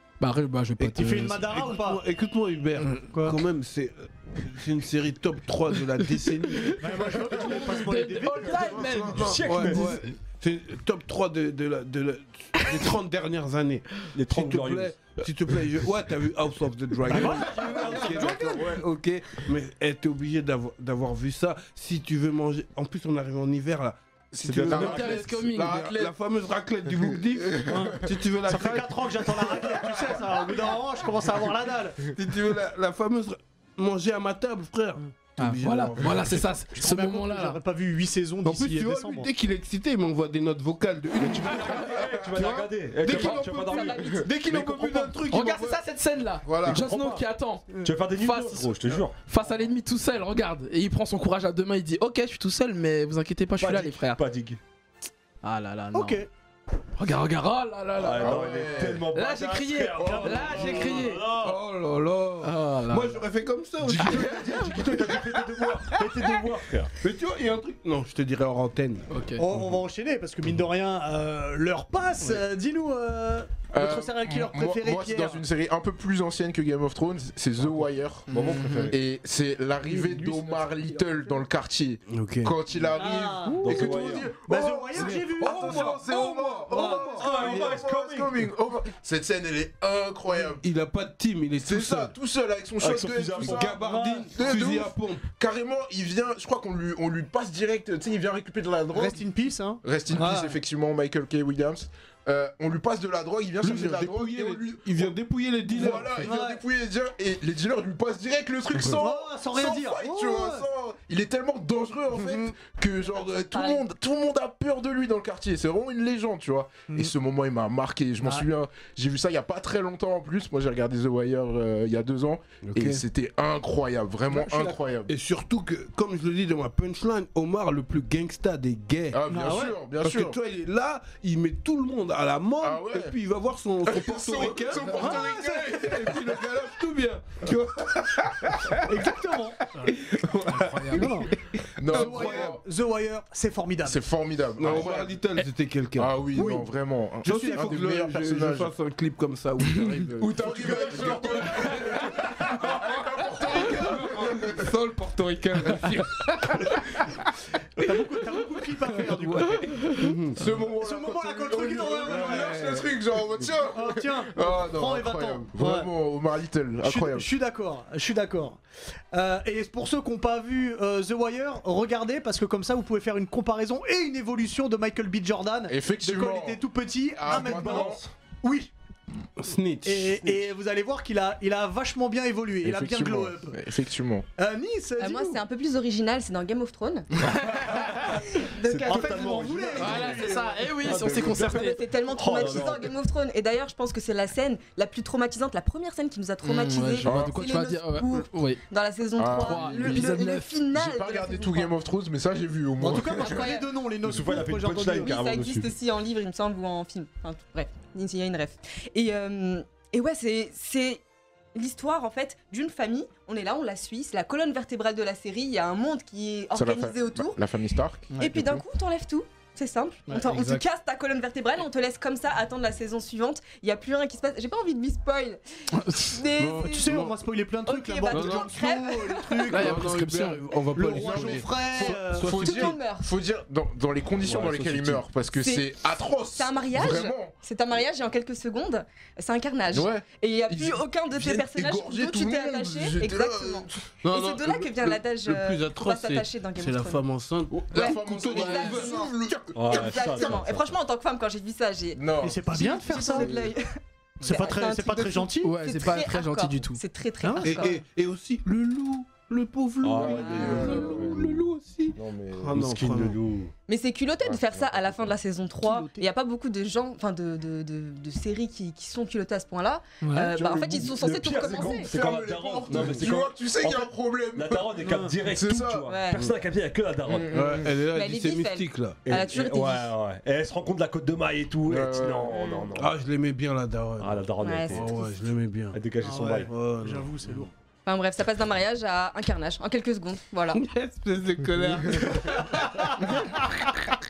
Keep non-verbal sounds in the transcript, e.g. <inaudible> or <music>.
Bah, arrête, bah, je vais pas te- Il fait une Madara ou pas Écoute-moi- Écoute-moi, Hubert. Quoi Quand même, c'est c'est une série top 3 de la décennie. De- de- all time, même. Du siècle, Ouais, même. ouais. C'est top 3 de, de la, de la- des 30 dernières années. Les S'il 30 te plaît, glorieuses. s'il te plaît. je- Ouais, t'as vu House of the Dragon. Ok, d'accord, ouais, ok, mais eh, t'es obligé d'avoir d'avoir vu ça si tu veux manger. En plus, on arrive en hiver là. Si C'est tu veux bien la, ça. Winter is coming. la- la fameuse raclette du Bookdi, si tu veux la Ça fait craque, 4 ans que j'attends la raclette, tu sais ça. Au bout d'un moment, je commence à avoir la dalle. si tu veux la, la fameuse ra- manger à ma table, frère. T'es Ah, obligé voilà, d'avoir vu. voilà c'est ça, c'est- Je ce me rends compte moment-là. que là. J'aurais pas vu 8 saisons En plus, d'ici tu vois, lui, décembre. dès qu'il est excité, il m'envoie des notes vocales de une Tu vas la regarder. Eh, Dès Tu qu'il vas en tu vas pas peut plus, dormir. dès qu'il en peut plus d'un truc, il Regarde, c'est m'envoie- ça cette scène là. Voilà. Jon Snow pas. qui attend Tu vas faire des Face- nuls, gros, je te jure. face à l'ennemi tout seul, regarde. Et il prend son courage à deux mains, il dit Ok, je suis tout seul, mais vous inquiétez pas, je suis là, les frères. Pas digue. Ah là là, non. Ok. Regarde, regarde, oh là là là. Ah, non, ouais. il est tellement Là, badass, j'ai crié, frère. Oh, là, j'ai crié. Oh là là. Ah là Moi là. j'aurais fait comme ça aussi. Fais tes devoirs, frère. Mais tu vois, il y a un truc. Non, je te dirai hors antenne. Ok. On, on va enchaîner parce que mine de rien, euh, l'heure passe. Euh, Dis-nous euh, votre Euh, serial killer moi- préféré, Moi, c'est Pierre. dans une série un peu plus ancienne que Game of Thrones, c'est The Wire. Mon moment préféré. Mhm. Et c'est l'arrivée Lui, c'est d'Omar notre- Little dans le quartier. Ok. Quand il arrive, Ah. Dans et que The tout le monde Wire. dit Bah, oh, The Wire, j'ai vu. Omar, c'est Omar, Omar, Omar, Omar is coming, Omar is coming, Omar. Cette scène, elle est incroyable. Il a pas de team, il est, C'est tout ça, seul. tout seul avec son Avec son shotgun, fusil à tout pompe. ça. Gabardine, Ah, de fusil ouf. à pompe. Carrément, il vient, je crois qu'on lui, on lui passe direct, tu sais, il vient récupérer de la drogue. Rest in peace, hein. Rest in Ah. peace, effectivement, Michael K. Williams. Euh, on lui passe de la drogue, il vient Lui, chercher de la drogue dépouiller et on les- lui. Il vient dépouiller les dealers. Voilà, il Ouais. vient dépouiller les dealers et les dealers lui passent direct le truc sans. Oh, sans rien sans dire. fight, Oh, tu vois, ouais. sans- il est tellement dangereux en fait que genre euh, tout le monde, tout le monde a peur de lui dans le quartier. C'est vraiment une légende, tu vois. Et ce moment, il m'a marqué. Je m'en Ah. souviens. J'ai vu ça il y a pas très longtemps en plus. Moi, j'ai regardé The Wire euh, il y a deux ans Ok. et c'était incroyable, vraiment Ouais, je suis incroyable. Et surtout que, comme je le dis dans ma punchline, Omar, le plus gangsta des gays. Ah, bien Ah ouais. sûr, bien Parce sûr. que toi, il est là, il met tout le monde à la mort, Ah ouais. et puis il va voir son, <laughs> son portoricain. Son- son Ah, c'est- et puis le galope tout bien. Tu vois <laughs> Exactement. Incroyable. Non, non. Non, The incroyable. Wire, The Wire, c'est formidable. C'est formidable. Non, incroyable. Omar Little, c'était quelqu'un. Ah oui, non, vraiment. Je Un sais, des faut que le- meilleurs je, je personnages. fasse un clip comme <coughs> ça où j'arrive. euh, Où t'arrives avec le Sol portoricain. T'as beaucoup, t'as beaucoup de clips à faire du coup. Ce moment-là, Ce moment-là, quand quand le truc est dans la- on lâche le truc, genre, en mode, tiens. Ah, tiens, Ah non, prends et va-t'en. incroyable. Ouais. Vraiment, Omar Little, Je suis- incroyable. Je suis d'accord, je suis d'accord. Euh, et pour ceux qui n'ont pas vu euh, The Wire, regardez parce que comme ça vous pouvez faire une comparaison et une évolution de Michael B. Jordan. De quand Effectivement. il était tout petit Ah, à maintenant. maintenant. Oui. Snitch. Et, et vous allez voir qu'il a, il a vachement bien évolué. Il a bien Effectivement. glow up. Effectivement. Euh, nice. Euh, moi, dis-nous. c'est un peu plus original, c'est dans Game of Thrones. Donc, euh, en fait, vous m'en voulez. Voilà, c'est ça. Eh oui, on s'est concerté. C'est tellement traumatisant Game of Thrones. Et d'ailleurs, je pense que c'est la scène la plus traumatisante, la première scène qui nous a traumatisés je vois de Mmh, quoi C'est tu le vas dire. ouais. Nosferatu. Oui. dans la saison Mmh, Ah, 3. oui, le, épisode le- le neuf. final. J'ai pas de la regardé saison tout 3. Game of Thrones, mais ça j'ai vu au En moins. tout <laughs> cas, moi je connais Incroyable. deux noms, les noms. Souvent, il a fait une punchline. euh, Oui, carrément ça existe dessus. aussi en livre, il me semble, ou en film. Enfin, tout- bref, il y a une ref. Et, euh, et ouais, c'est, c'est l'histoire, en fait, d'une famille. On est là, on la suit, c'est la colonne vertébrale de la série. Il y a un monde qui est Ça, la organisé fa- autour. La famille Stark. Ouais, et puis d'un coup, on t'enlève tout. C'est simple. On Ouais, t'en- on te exact. casse ta colonne vertébrale, on te laisse comme ça attendre la saison suivante. Il y a plus rien qui se passe. J'ai pas envie de me spoil. Mais c'est- Ah, Tu sais, on va spoiler plein de Ok, trucs. bah, la tout bande le monde de crève. Johnson, le <laughs> truc, Là, il y a Non, non, prescription. Hubert, On va euh, le pas les roi nommer. Geoffrey. euh, Faut tout le dire, monde meurt. faut dire dans, dans les conditions Ouais, dans lesquelles il société. meurt, parce que C'est- c'est atroce. C'est un mariage Vraiment. C'est un mariage et en quelques secondes, c'est un carnage. Ouais. Et il n'y a Ils plus aucun de tes viennent personnages égorger dont tout tu le t'es monde. attaché. J'étais là, euh, Exactement. Non, et non, c'est de là le- que vient le- l'adage Le plus euh, on va atroce, c'est- s'attacher dans Game c'est la of Thrones. Oh, femme enceinte. La Ouais, femme couteau enceinte, dans elle le sauve le- Ouais, ça, Exactement. ça, Et franchement, en tant que femme, quand j'ai vu ça, j'ai. Non. Mais c'est pas bien de faire j'ai ça. tourné de l'œil. C'est pas très, un c'est truc pas de très fou. gentil. Ouais, c'est pas très hardcore. gentil du tout. C'est très très Hein hardcore. Et, et- et aussi le loup, le pauvre loup. Ah, ouais, Ah. le, loup le loup aussi. Non, mais. Ah, le non, skin de vraiment. loup. Mais c'est culotté de Ouais, faire c'est ça à la culotté. fin de la saison 3. Culotté. Il n'y a pas beaucoup de gens, enfin de, de, de, de séries qui, qui sont culottées à ce point-là. <laughs> Euh, bah, en fait, ils sont censés tout pire, c'est recommencer. quand- C'est quand la Ferme les daronne. portes. Non, mais c'est Tu quand. vois, tu sais qu'il y a un problème. La daronne est cap direct. C'est tout, ça. tu vois. Ouais. Personne n'a capté, il n'y a que la Euh, daronne. Ouais, elle est là, Mais elle elle dit est c'est vif, elle. mystique là. Elle a toujours et- été Ouais, vive. ouais. Et elle se rend compte de la côte de maille et tout. et elle dit Ouais, ouais. non, non, non. Ah, je l'aimais bien la daronne. Ah, la daronne, Ouais, elle était- Ah ouais, je l'aimais bien. elle dégageait son Ah ouais. bail. Oh, non. J'avoue, c'est lourd. Enfin bref, ça passe d'un mariage à un carnage en quelques secondes. <laughs> Voilà. Espèce de colère.